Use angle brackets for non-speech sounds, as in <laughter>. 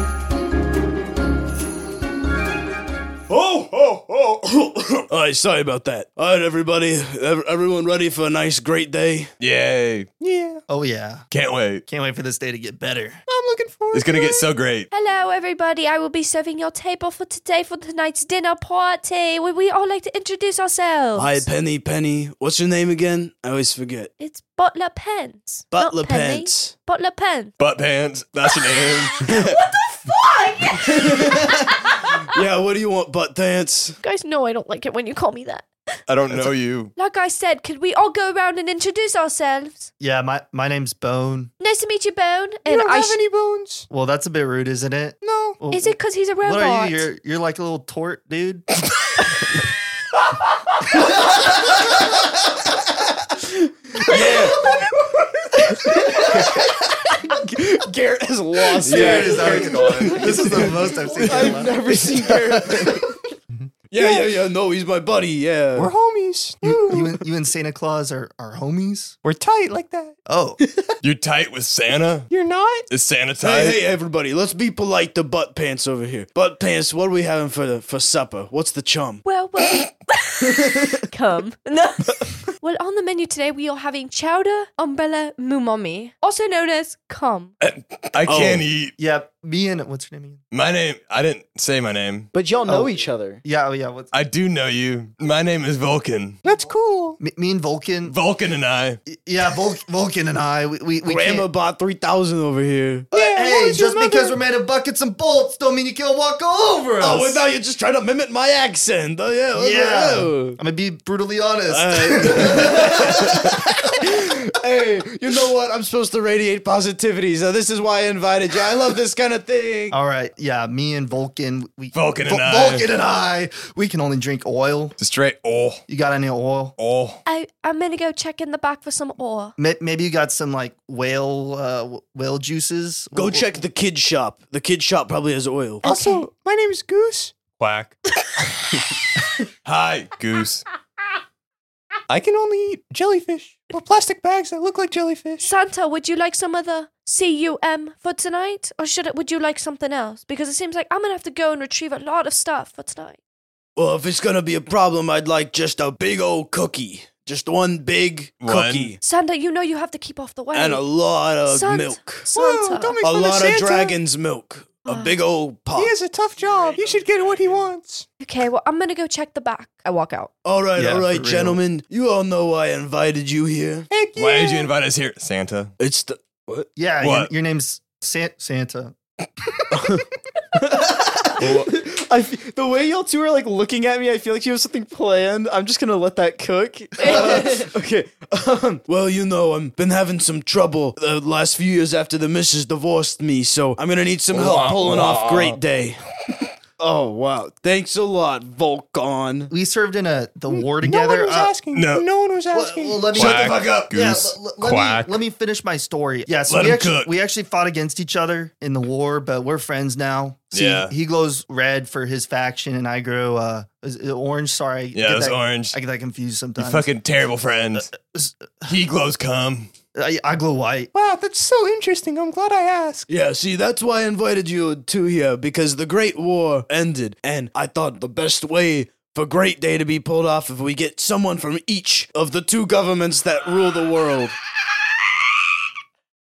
Oh, oh, oh. <coughs> All right, sorry about that. All right, everybody. Ev- everyone ready for a nice, great day? Yay. Oh yeah. Can't wait. Can't wait for this day to get better. It's going to get so great. Hello, everybody. I will be serving your table for today for tonight's dinner party. Would we all like to introduce ourselves? Hi, Penny, Penny. What's your name again? I always forget. It's Butler Pence. Not Butler Penny. Pence. Butler Pence. Butt pants. That's your <laughs> name. yeah, what do you want, butt <laughs> dance? You guys know I don't like it when you call me that. I don't know you. Like I said, could we all go around and introduce ourselves? Yeah, my my name's Bone. Nice to meet you, Bone. And I sh- bones? Well, that's a bit rude, isn't it? No. Is it because he's a robot? What are you? You're you're like a little tort <laughs> dude. Garrett has lost Yeah. it. Is that what you call it? this is the most I've seen. in my I've life. never seen Garrett. Yeah, yeah, yeah. No, he's my buddy. Yeah. homies. You, you and, you and Santa Claus are, are homies. We're tight like that. Oh, You tight with Santa? You're not? Is Santa tight? Hey, hey, everybody. Let's be polite to butt pants over here. Butt pants. What are we having for the, for supper? What's the chum? Well, <laughs> well. Come. No. <laughs> well, on the menu today, we are having chowder umbrella mumami, also known as cum. I can't Oh. eat. <laughs> yeah. Me and what's your name? Again? My name. I didn't say my name. But y'all know Oh. each other. Yeah. Oh, yeah. What's I do know you. My name is Vulcan. me, me and Vulcan? Vulcan and I. yeah, Vul- Vulcan and I. We we, we Grandma can't. bought 3,000 over here. Uh, hey, just because we're made of buckets and bolts, don't mean you can't walk all over us. Oh, and now you're just trying to mimic my accent. Oh, yeah. what's yeah. up? Oh. I'm gonna be brutally honest. hey, you know what? I'm supposed to radiate positivity, so this is why I invited you. I love this kind of thing. all right. Yeah, me and Vulcan. We Vulcan and Vul- I. Vulcan and I. We can only drink oil. Just straight. Oh, You got any oil? oh. I, I'm going to go check in the back for some ore. May- Maybe you got some like whale uh, whale juices. <laughs> Go check the kid shop. The kid shop probably has oil. Also, my name is Goose. Quack. Hi, <laughs> Goose. I can only eat jellyfish or plastic bags that look like jellyfish. Santa, would you like some other cum for tonight, or should it? Would you like something else? Because it seems like I'm gonna have to go and retrieve a lot of stuff for tonight. Well, if it's gonna be a problem, I'd like just a big old cookie. Just one big One? cookie. Santa, you know you have to keep off the way. And a lot of Santa, milk. Santa, A lot of dragon's milk. a big old pot. a tough job. He should get what he wants. Okay, well, I'm gonna go check the back. I walk out. All right, Yeah, all right, for real. gentlemen. You all know why I invited you here. Why did you invite us here? Santa. It's the what? Yeah, your, What? your name's San- Santa. <laughs> I f- the way y'all two are like looking at me, I feel like you have something planned. I'm just gonna let <laughs> that cook. Uh, okay. Um, Well, you know, I've been having some trouble the last few years after the missus divorced me, so I'm gonna need some help Wah, pulling wah. off Great Day. <laughs> oh wow. Thanks a lot, Volcon. We served in a the war together. Uh, No. No one was Well, well, let me Shut the fuck up, Yeah, goose. l- l- let, Quack. Me, let me finish my story. Yeah, so Let we him actually cook. we actually fought against each other in the war, but we're friends now. See, Yeah. he glows red for his faction, and I grow uh is it orange. Sorry, I Yeah, get it was that- orange. I get that confused You sometimes. fucking terrible friends. s- He glows cum. I, I glow white. Wow, that's so interesting. I'm glad I asked. Yeah, see, that's why I invited you two here, because the Great War ended, and I thought the best way for Great Day to be pulled off if we get someone from each of the two governments that rule the world.